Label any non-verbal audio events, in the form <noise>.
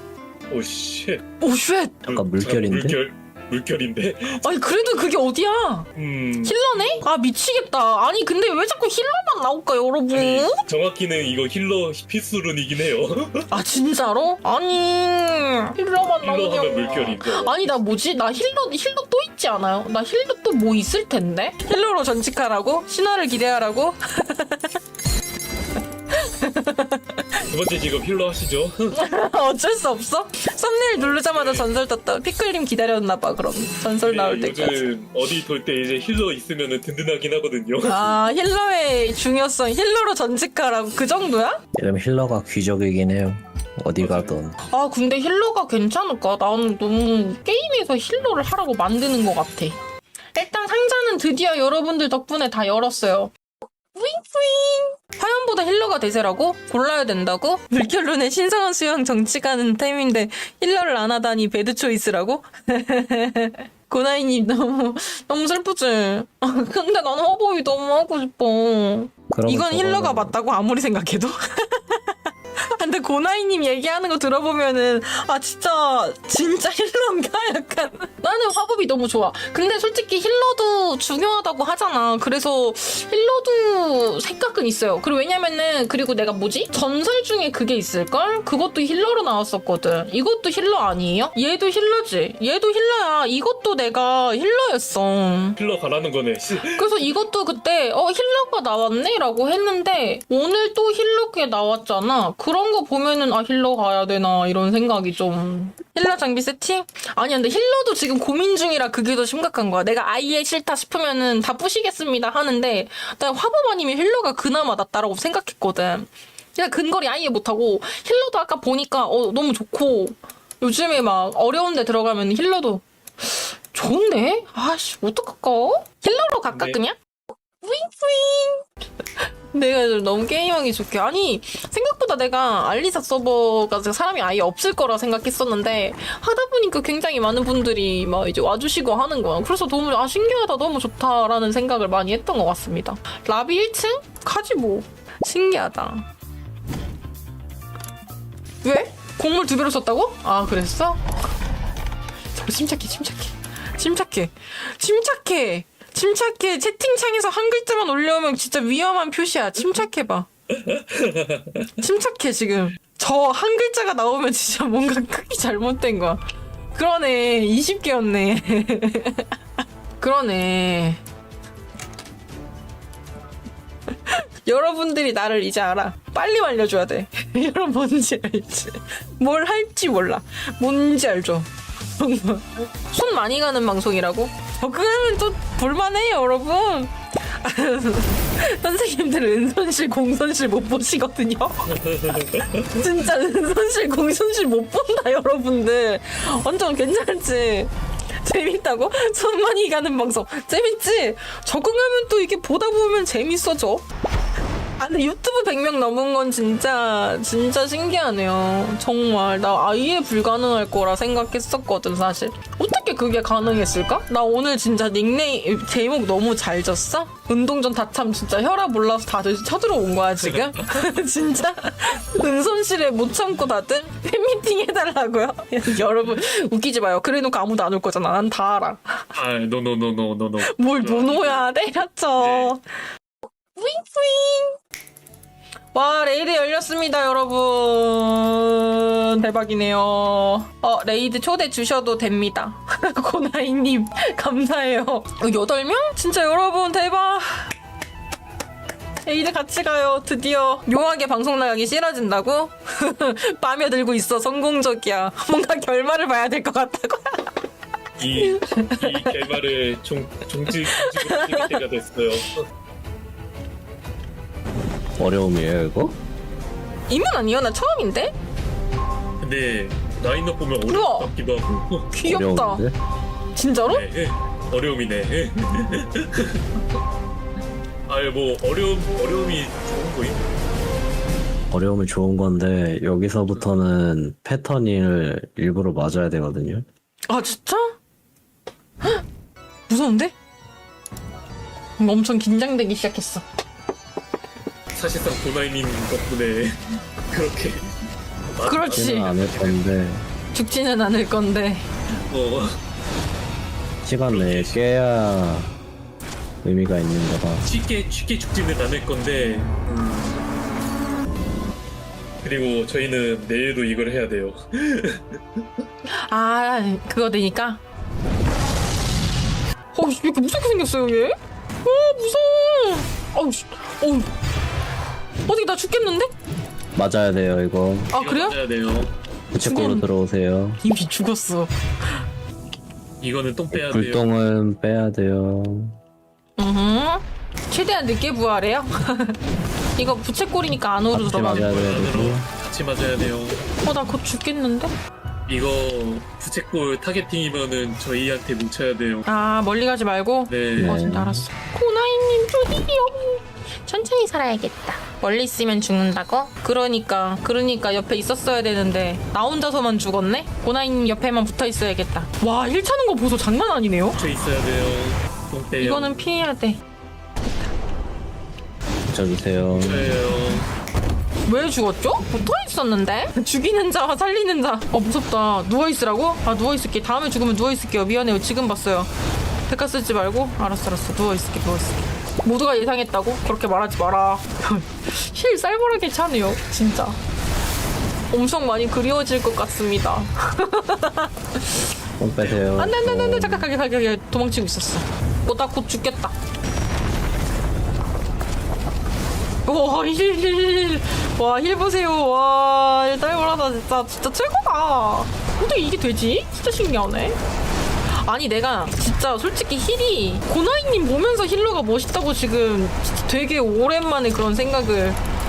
오 쉣. 오 쉣! 약간 물결인데? 물결 물결인데. 아니 그래도 그게 어디야? 음. 힐러네? 아 미치겠다. 아니 근데 왜 자꾸 힐러만 나올까 여러분? 아니, 정확히는 이거 힐러 필수룬이긴 해요. <laughs> 아 진짜로? 아니 힐러만 힐러. 하면 물결이죠. 아니 나 뭐지? 나 힐러 힐러 또 있지 않아요? 나 힐러 또 뭐 있을 텐데? 힐러로 전직하라고? 신화를 기대하라고? <laughs> 두 번째 직업 힐러 하시죠. <laughs> 어쩔 수 없어? 썸네일 누르자마자 전설 떴다. 피클님 기다렸나봐 그럼 전설 나올 네, 때까지. 요즘 어디 돌 때 이제 힐러 있으면 든든하긴 하거든요. 아 힐러의 중요성 힐러로 전직하라고 그 정도야? 요즘 힐러가 귀족이긴 해요. 어디 가든. 아 근데 힐러가 괜찮을까? 나는 너무 게임에서 힐러를 하라고 만드는 것 같아. 일단 상자는 드디어 여러분들 덕분에 다 열었어요. 뿌잉뿌잉! 화염보다 힐러가 대세라고? 골라야 된다고? 물결론의 신성한 수영 정치가는 템인데 힐러를 안 하다니 배드 초이스라고? <laughs> 고나이님 너무 너무 슬프지? 아, <laughs> 근데 나는 허보이 너무 하고 싶어. 이건 힐러가 맞다고 아무리 생각해도. <laughs> 근데 고나이님 얘기하는 거 들어보면은 아 진짜 진짜 힐러인가 약간 나는 화법이 너무 좋아. 근데 솔직히 힐러도 중요하다고 하잖아. 그래서 힐러도 생각은 있어요. 그리고 왜냐면은 그리고 내가 뭐지 전설 중에 그게 있을걸? 그것도 힐러로 나왔었거든. 이것도 힐러 아니에요? 얘도 힐러지. 얘도 힐러야. 이것도 내가 힐러였어. 힐러 가라는 거네. 씨. 그래서 이것도 그때 어 힐러가 나왔네라고 했는데 오늘 또 힐러게 나왔잖아. 그런 거 보면은 아 힐러 가야 되나 이런 생각이 좀 힐러 장비 세팅? 아니 근데 힐러도 지금 고민 중이라 그게 더 심각한 거야. 내가 아예 싫다 싶으면은 다 부시겠습니다 하는데 나 화법 아니면 힐러가 그나마 낫다라고 생각했거든. 그냥 근거리 아예 못하고 힐러도 아까 보니까 어 너무 좋고 요즘에 막 어려운데 들어가면 힐러도 좋은데? 아씨, 어떡할까? 힐러로 갈까, 네. 그냥? 뿌잉뿌잉! 내가 너무 게임하기 좋게. 아니, 생각보다 내가 알리사 서버가 사람이 아예 없을 거라 생각했었는데, 하다 보니까 굉장히 많은 분들이 막 이제 와주시고 하는 거야. 그래서 너무, 아, 신기하다, 너무 좋다라는 생각을 많이 했던 것 같습니다. 라비 1층? 가지 뭐. 신기하다. 왜? 곡물 두 배로 썼다고? 아, 그랬어? 저 침착해, 침착해. 침착해. 침착해. 침착해. 채팅창에서 한 글자만 올려오면 진짜 위험한 표시야. 침착해봐. 침착해, 지금. 저 한 글자가 나오면 진짜 뭔가 크기 잘못된 거야. 그러네. 20개였네. <laughs> 그러네. <laughs> 여러분들이 나를 이제 알아. 빨리 말려줘야 돼. <laughs> 여러분 뭔지 알지? 뭘 할지 몰라. 뭔지 알죠? 손 많이 가는 방송이라고? 적응하면 또 볼만해요, 여러분. <laughs> 선생님들은 은손실, 공손실 못 보시거든요. <laughs> 진짜 은손실, 공손실 못 본다, 여러분들. 완전 괜찮지? 재밌다고? 손 많이 가는 방송. 재밌지? 적응하면 또 이게 보다 보면 재밌어져. 아, 근데 유튜브 100명 넘은 건 진짜, 진짜 신기하네요. 정말. 나 아예 불가능할 거라 생각했었거든, 사실. 어떻게 그게 가능했을까? 나 오늘 진짜 닉네임, 제목 너무 잘 졌어? 운동전 다참 진짜 혈압 올라서 다들 쳐들어온 거야, 지금? <laughs> 진짜? 은손실에 못 참고 다들? 팬미팅 해달라고요? <laughs> 여러분, 웃기지 마요. 그래 놓고 아무도 안 올 거잖아. 난 다 알아. 아, 노노노노노노노. 뭘 노노야 때렸죠. 뿌잉뿌잉. 와 레이드 열렸습니다 여러분. 대박이네요. 어 레이드 초대 주셔도 됩니다. <laughs> 고나이님 감사해요. 어, 8명? 진짜 여러분 대박. 레이드 같이 가요. 드디어 묘하게 방송 나가기 싫어진다고? <laughs> 빠며들고 있어. 성공적이야. 뭔가 결말을 봐야 될 것 같다고. 이, 이 결말을 종, 종지, 찍을 때가 됐어요. 어려움이에요 이거? 이문 아니야? 나 처음인데? 근데 라인업 보면. 것 같기도 하고. 귀엽다. 어려운데? 진짜로? 네, 네. 어려움이네. <laughs> 아유 뭐 어려움 어려움이 좋은 거임. 어려움이 좋은 건데 여기서부터는 패턴을 일부러 맞아야 되거든요. 아 진짜? 헉, <gasps> 무서운데? 뭔가 엄청 긴장되기 시작했어. 사실상 도나이님 덕분에 <laughs> 그렇게 마- 그렇지. 않을 건데 죽지는 않을 건데. 어, 시간 내에 깨야 의미가 있는 거다. 쉽게 쉽게 죽지는 않을 건데. 음. 그리고 저희는 내일도 이걸 해야 돼요. <laughs> 아 그거 되니까. 어, 씨, 왜 이렇게 무섭게 생겼어요 얘? 어 무서워. 어우, 씨, 어우. 어떻게 나 죽겠는데? 맞아야 돼요 이거. 아 그래요? 해야 돼요. 부채꼴로 죽은- 들어오세요. 이미 죽었어. 이거는 똥 빼야 돼요. 불똥은 빼야 돼요. 음. 최대한 늦게 부활해요. <laughs> 이거 부채꼴이니까 같이 들어가. 맞아야 돼요. 안으로 같이 맞아야 돼요. 어나 곧 죽겠는데? 이거 부채꼴 타겟팅이면은 저희한테 뭉쳐야 돼요. 아 멀리 가지 말고. 네. 어 진짜 알았어. 고나이님 조디요. 천천히 살아야겠다. 멀리 있으면 죽는다고? 그러니까 그러니까 옆에 있었어야 되는데 나 혼자서만 죽었네. 고나이님 옆에만 붙어 있어야겠다. 와 힐 차는 거 보소 장난 아니네요. 뭉쳐 있어야 돼요. 똥 빼요. 이거는 피해야 돼. 저예요. 왜 죽었죠? 붙어 있었는데? 죽이는 자와 살리는 자. 어 무섭다. 누워 있으라고? 아 누워 있을게. 다음에 죽으면 누워 있을게요. 미안해요. 지금 봤어요. 백화 쓰지 말고. 알았어 알았어. 누워 있을게. 누워 있을게. 모두가 예상했다고? 그렇게 말하지 마라. <laughs> 힐 쌀벌하게 차네요. 진짜. 엄청 많이 그리워질 것 같습니다. 똥 빼세요. 안 돼 안 돼 안 돼 잠깐 가게 가게 가게 도망치고 있었어. 어 나곧 죽겠다. 와 힐힐와힐 보세요 와 쌀벌하다 진짜 진짜 최고다. 어떻게 이게 되지? 진짜 신기하네. 아니 내가 진짜 솔직히 힐이 고나이님 보면서 힐러가 멋있다고 지금 되게 오랜만에 그런 생각을